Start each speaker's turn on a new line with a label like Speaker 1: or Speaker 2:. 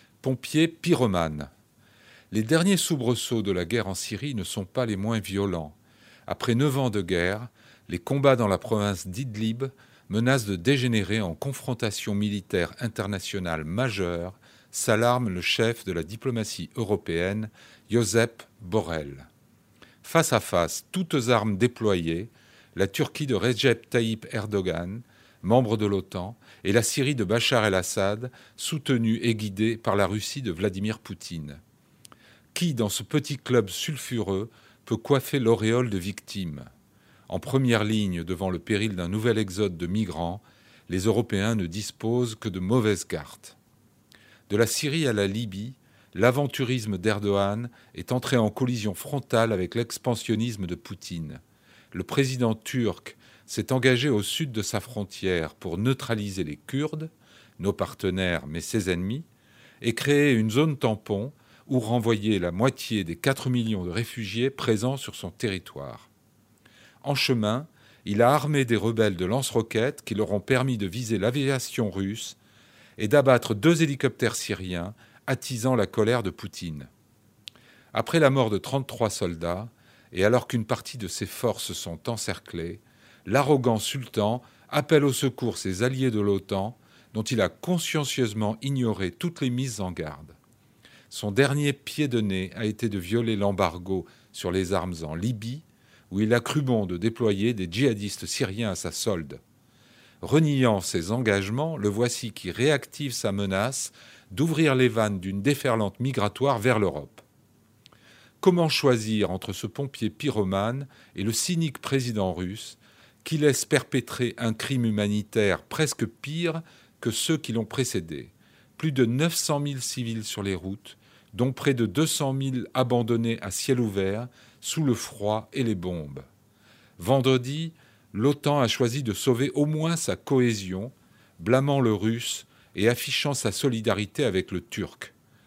Speaker 1: Pompiers pyromanes. Les derniers soubresauts de la guerre en Syrie ne sont pas les moins violents. Après neuf ans de guerre, les combats dans la province d'Idlib menacent de dégénérer en confrontation militaire internationale majeure, s'alarme le chef de la diplomatie européenne, Josep Borrell. Face à face, toutes armes déployées, la Turquie de Recep Tayyip Erdogan, membre de l'OTAN, et la Syrie de Bachar el-Assad, soutenue et guidée par la Russie de Vladimir Poutine. Qui, dans ce petit club sulfureux, peut coiffer l'auréole de victimes? En première ligne devant le péril d'un nouvel exode de migrants, les Européens ne disposent que de mauvaises cartes. De la Syrie à la Libye, l'aventurisme d'Erdogan est entré en collision frontale avec l'expansionnisme de Poutine le président turc s'est engagé au sud de sa frontière pour neutraliser les Kurdes, nos partenaires mais ses ennemis, et créer une zone tampon où renvoyer la moitié des 4 millions de réfugiés présents sur son territoire. En chemin, il a armé des rebelles de lance-roquettes qui leur ont permis de viser l'aviation russe et d'abattre deux hélicoptères syriens, attisant la colère de Poutine. Après la mort de 33 soldats, et alors qu'une partie de ses forces sont encerclées, l'arrogant sultan appelle au secours ses alliés de l'OTAN, dont il a consciencieusement ignoré toutes les mises en garde. Son dernier pied de nez a été de violer l'embargo sur les armes en Libye, où il a cru bon de déployer des djihadistes syriens à sa solde. Reniant ses engagements, le voici qui réactive sa menace d'ouvrir les vannes d'une déferlante migratoire vers l'Europe. Comment choisir entre ce pompier pyromane et le cynique président russe qui laisse perpétrer un crime humanitaire presque pire que ceux qui l'ont précédé Plus de 900 000 civils sur les routes, dont près de 200 000 abandonnés à ciel ouvert, sous le froid et les bombes. Vendredi, l'OTAN a choisi de sauver au moins sa cohésion, blâmant le russe et affichant sa solidarité avec le turc